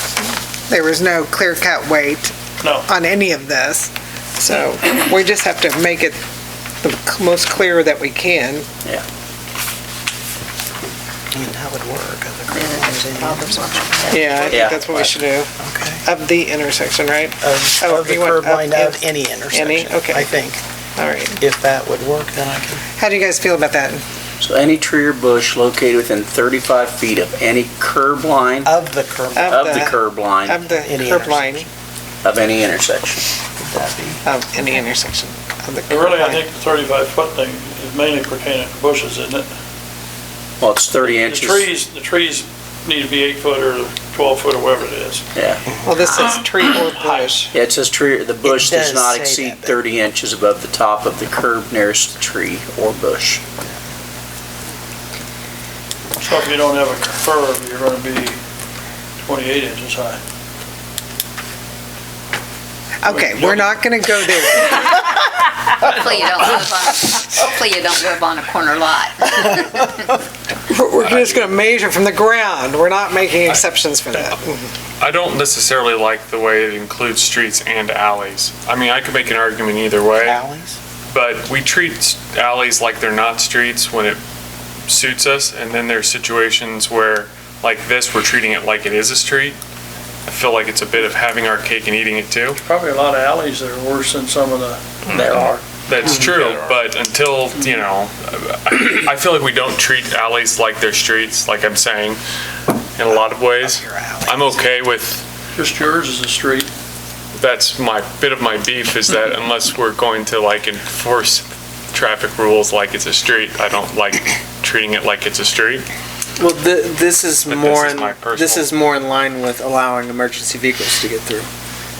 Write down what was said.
there was no clear-cut weight no, on any of this, so we just have to make it the most clear that we can. I mean, that would work, of the curb lines, any Problems intersection. with that. Yeah, I Yeah. think that's what we should do, Okay. of the intersection, right? Of Oh, of the you want curb up line of if- any intersection, okay. I think. All right. If that would work, then I can, How do you guys feel about that? So any tree or bush located within 35 feet of any curb line, of the curb, line, of the the- curb line Of the Any curb line, of any intersection. would that be? of any intersection, of the And curb really, I line. think the thirty-five foot thing is mainly pertaining to bushes, isn't it? Well, it's 30 The inches. trees, the trees need to be eight foot or twelve foot or whatever it is. Yeah, Well, this is tree or bush. Yeah, it says tree, the bush does does not say exceed that, but- 30 inches above the top of the curb nearest the tree or bush. So if you don't have a curb, you're gonna be twenty-eight inches high. Okay, we're not gonna go there. Hopefully you don't live on, hopefully you don't live on a corner lot. We're we're just gonna measure from the ground. We're not making exceptions for that. I don't necessarily like the way it includes streets and alleys. I mean, I could make an argument either way, Alleys? but we treat s- alleys like they're not streets when it suits us, and then there's situations where, like this, we're treating it like it is a street. I feel like it's a bit of having our cake and eating it too. Probably a lot of alleys that are worse than some of the. There are. That's true, but until, you know, I I feel like we don't treat alleys like they're streets, like I'm saying, in a lot of ways. Your alley. I'm okay with Just yours is a street. that's my, bit of my beef is that unless we're going to like enforce traffic rules like it's a street, I don't like treating it like it's a street. Well, thi- this is But this more, is in- my this personal- is more in line with allowing emergency vehicles to get through.